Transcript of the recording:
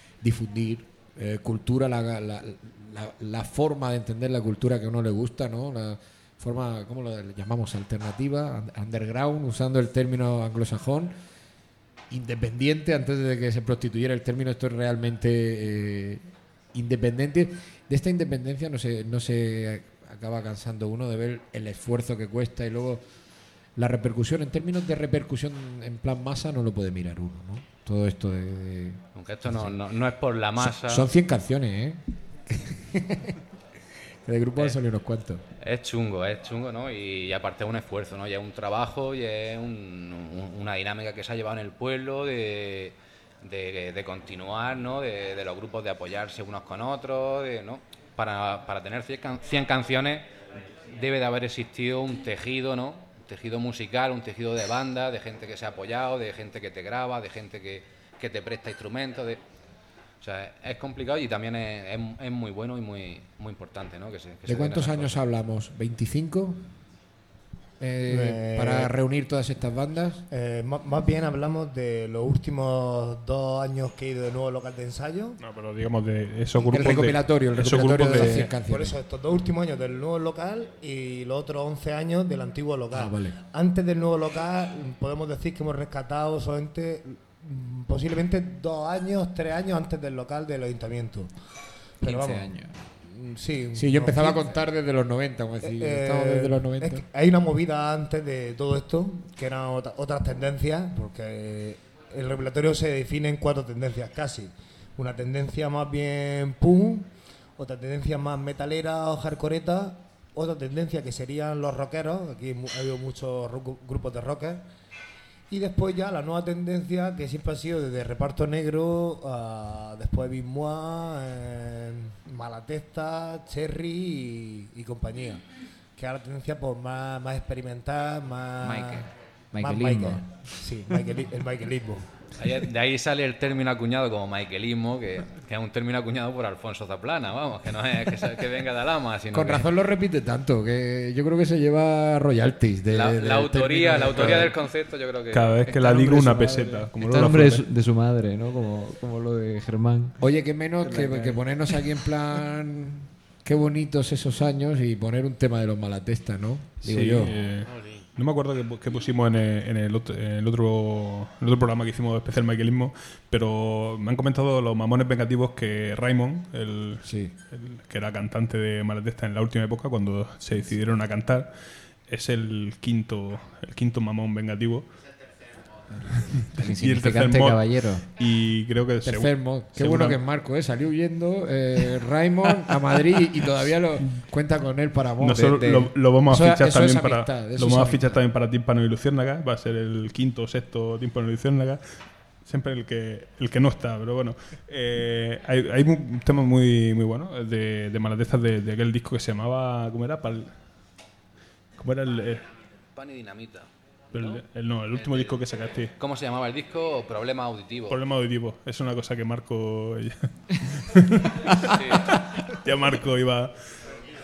difundir eh, cultura, la, la- la- la forma de entender la cultura que a uno le gusta, ¿no? Forma, ¿cómo lo llamamos? Alternativa, un- underground, usando el término anglosajón, independiente, antes de que se prostituyera el término, esto es realmente eh, independiente. De esta independencia no se, no se acaba cansando uno de ver el esfuerzo que cuesta y luego la repercusión, en términos de repercusión en plan masa, no lo puede mirar uno, ¿no? Todo esto de... de- Aunque esto no, no, no es por la masa. Son, son 100 canciones, ¿eh? Del grupo han Eh, salido unos cuantos. Es chungo, es chungo, ¿no? Y, aparte es un esfuerzo, ¿no? Y es un trabajo y es un- un- una dinámica que se ha llevado en el pueblo de, de, de continuar, ¿no? De, de los grupos de apoyarse unos con otros, de, ¿no? Para, para tener 100, can- 100 canciones debe de haber existido un tejido, ¿no? Un tejido musical, un tejido de banda, de gente que se ha apoyado, de gente que te graba, de gente que, que te presta instrumentos, de... O sea, es complicado y también es, es- es muy bueno y muy, muy importante, ¿no? Que se, que se ¿De cuántos años hablamos? ¿25? Eh, Eh, para reunir todas estas bandas. Eh, má- más bien hablamos de los últimos dos años que he ido de nuevo local de ensayo. No, pero digamos de esos El grupos. de- recopilatorio, el recopilatorio grupos de las 100 canciones. Por eso, estos dos últimos años del nuevo local y los otros 11 años del antiguo local. Ah, vale. Antes del nuevo local, podemos decir que hemos rescatado solamente posiblemente dos años, tres años antes del local del ayuntamiento. 15 Pero vamos, años. mm, Sí, Sí, yo empezaba a 15. contar desde los 90, como decir, Eh, estamos desde los 90. es que hay una movida antes de todo esto, que eran otra- otras tendencias, porque el regulatorio se define en cuatro tendencias casi. Una tendencia más bien punk, otra tendencia más metalera o hardcoreta, otra tendencia que serían los rockeros, aquí mu- ha habido muchos ru- grupos de rockers, y después ya la nueva tendencia que siempre ha sido desde reparto negro a después Bismois, eh, Malatesta, Cherry y, y compañía. Que ahora la tendencia pues más, más experimental, más. Michael. más Michaelismo. Michael. Sí, Michaeli- el Michaelismo. De ahí sale el término acuñado como Michaelismo, que, que es un término acuñado por Alfonso Zaplana, vamos, que no es que, que venga de Alama, sino Con que razón lo repite tanto, que yo creo que se lleva royalties. De, la, del la autoría, la autoría del concepto yo creo que... Cada vez que la digo, de una madre. peseta. Como Está el nombre de su, de madre, ¿no? Como, como lo de Germán. Oye, que menos que, que ponernos aquí en plan. Qué bonitos esos años y poner un tema de los malatesta, ¿no? Digo Sí, yo. eh, no me acuerdo qué que pusimos en el, en el otro, en el otro, en el otro programa que hicimos especial Michaelismo, pero me han comentado los mamones vengativos que Raymond, el, el- que era cantante de Malatesta en la última época, cuando se decidieron a cantar, es el quinto, el quinto mamón vengativo. El insignificante mod. caballero. Y creo que Tercer segu- mod. Qué segura- bueno que es Marco, ¿eh? Salió huyendo eh, Raymond a Madrid y todavía lo cuenta con él para mod. Nosotros De- de- lo, lo vamos a Eso- fichar eso también para lo vamos a fichar también para Tímpano y Luciérnaga va a ser el quinto o sexto Tímpano y Luciérnaga siempre el que el que no está pero bueno eh, hay, hay un tema muy muy bueno de, de Malatesta de, de aquel disco que se llamaba ¿cómo era? Pal- ¿cómo era el, eh, Pan y dinamita. El- el- no el último disco que sacaste ¿Cómo se llamaba el disco? Problema auditivo. Problema auditivo es una cosa que Marco ya Marco iba